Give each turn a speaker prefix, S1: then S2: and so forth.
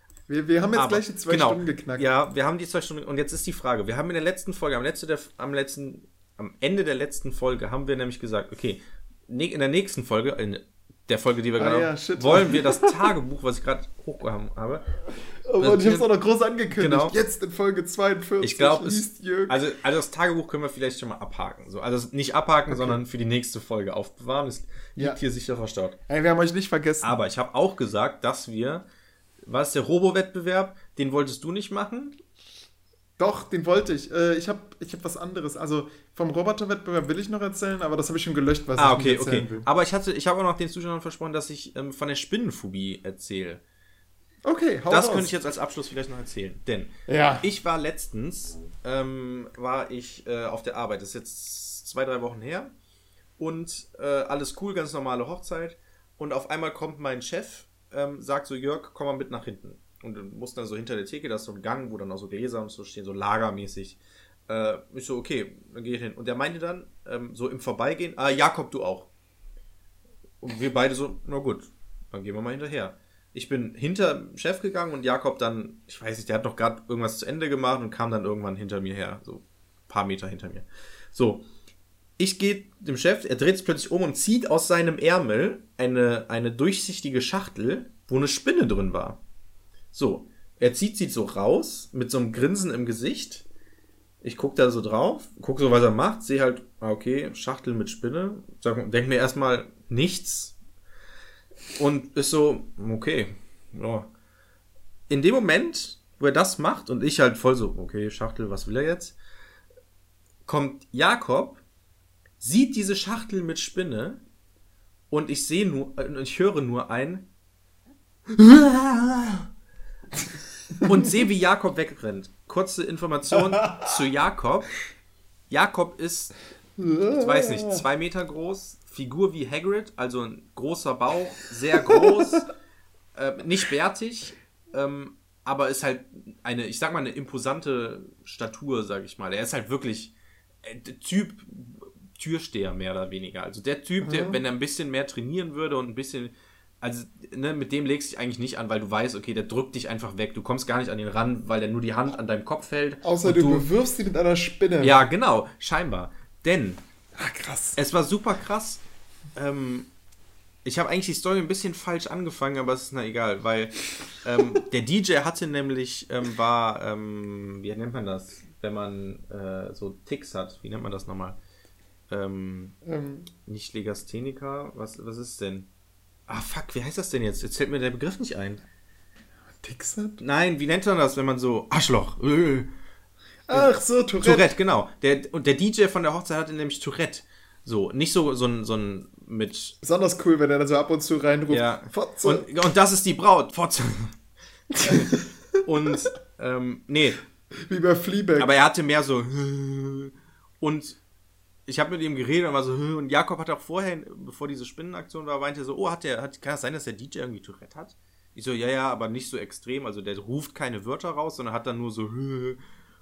S1: Wir, wir haben jetzt
S2: Aber,
S1: gleich die zwei
S2: genau,
S1: Stunden geknackt.
S2: Ja, wir haben die zwei Stunden. Und jetzt ist die Frage: Wir haben in der letzten Folge, am, letzte der, am letzten, am Ende der letzten Folge, haben wir nämlich gesagt, okay, ne, in der nächsten Folge, in der Folge, die wir
S1: Ah,
S2: gerade
S1: ja, shit.
S2: wollen wir das Tagebuch, was ich gerade hochgehauen habe.
S1: Aber und ich habe es auch noch groß angekündigt.
S2: Genau.
S1: Jetzt in Folge 42
S2: Ich glaube,
S1: liest
S2: also, also das Tagebuch können wir vielleicht schon mal abhaken. So, also nicht abhaken, sondern für die nächste Folge aufbewahren. Es liegt
S1: Ja.
S2: hier sicher verstaut.
S1: Ey, wir haben euch nicht vergessen.
S2: Aber ich habe auch gesagt, dass wir, was der Robo-Wettbewerb, den wolltest du nicht machen.
S1: Doch, den wollte ich. Äh, ich habe ich hab was anderes. Also vom Roboterwettbewerb will ich noch erzählen, aber das habe ich schon gelöscht, was
S2: Ah,
S1: ich
S2: okay,
S1: erzählen
S2: okay.
S1: will.
S2: Aber ich hatte, ich habe auch noch den Zuschauern versprochen, dass ich ähm, von der Spinnenphobie erzähle.
S1: Okay, hau
S2: Das
S1: raus.
S2: könnte ich jetzt als Abschluss vielleicht noch erzählen. Denn
S1: Ja.
S2: ich war letztens, ähm, war ich äh, auf der Arbeit. Das ist jetzt zwei, drei Wochen her. Und äh, alles cool, ganz normale Hochzeit. Und auf einmal kommt mein Chef, ähm, sagt so, Jörg, komm mal mit nach hinten. Und du musst dann so hinter der Theke, da ist so ein Gang, wo dann auch so Gläser und so stehen, so lagermäßig. Äh, ich so, okay, dann gehe ich hin. Und der meinte dann, ähm, so im Vorbeigehen, ah, Jakob, du auch. Und wir beide so, na gut, dann gehen wir mal hinterher. Ich bin hinter dem Chef gegangen und Jakob dann, ich weiß nicht, der hat noch gerade irgendwas zu Ende gemacht und kam dann irgendwann hinter mir her, so ein paar Meter hinter mir. So, ich gehe dem Chef, er dreht sich plötzlich um und zieht aus seinem Ärmel eine, eine durchsichtige Schachtel, wo eine Spinne drin war. So, er zieht sie so raus mit so einem Grinsen im Gesicht. Ich guck da so drauf, guck so, was er macht, sehe halt, ah, okay, Schachtel mit Spinne. Sag, denk mir erstmal nichts. Und ist so, okay. Ja. In dem Moment, wo er das macht und ich halt voll so, okay, Schachtel, was will er jetzt? Kommt Jakob, sieht diese Schachtel mit Spinne und ich sehe nur, äh, ich höre nur ein und sehe, wie Jakob wegrennt. Kurze Information zu Jakob. Jakob ist, ich weiß nicht, zwei Meter groß, Figur wie Hagrid, also ein großer Bauch, sehr groß, äh, nicht bärtig, ähm, aber ist halt eine, ich sag mal, eine imposante Statur, sag ich mal. Er ist halt wirklich äh, der Typ Türsteher, mehr oder weniger. Also der Typ, der, wenn er ein bisschen mehr trainieren würde und ein bisschen also ne, mit dem legst du dich eigentlich nicht an, weil du weißt, okay, der drückt dich einfach weg. Du kommst gar nicht an ihn ran, weil der nur die Hand an deinem Kopf hält.
S1: Außer
S2: Und
S1: du, bewirfst ihn mit einer Spinne.
S2: Ja, genau, scheinbar. Denn
S1: Ah, krass.
S2: es war super krass. Ähm, ich habe eigentlich die Story ein bisschen falsch angefangen, aber es ist na egal, weil ähm, der DJ hatte nämlich, ähm, war, ähm, wie nennt man das, wenn man äh, so Ticks hat? Wie nennt man das nochmal? Ähm,
S1: Ähm,
S2: nicht Legastheniker, was, was ist denn? Ah, fuck, wie heißt das denn jetzt? Jetzt fällt mir der Begriff nicht ein.
S1: Tixat?
S2: Nein, wie nennt man das, wenn man so Arschloch? Äh.
S1: Ach so, Tourette.
S2: Tourette, genau. Der, und der DJ von der Hochzeit hatte nämlich Tourette. So, nicht so, so ein, so ein mit.
S1: Besonders cool, wenn er dann so ab und zu reinruft.
S2: Ja.
S1: Fotze.
S2: Und, und das ist die Braut. Fotze. und, ähm, nee,
S1: Wie bei Fleabag.
S2: aber er hatte mehr so. Und ich habe mit ihm geredet und war so. Und Jakob hat auch vorher, bevor diese Spinnenaktion war, meinte er so: Oh, hat der, hat, kann das sein, dass der DJ irgendwie Tourette hat? Ich so: Ja, ja, aber nicht so extrem. Also der ruft keine Wörter raus, sondern hat dann nur so.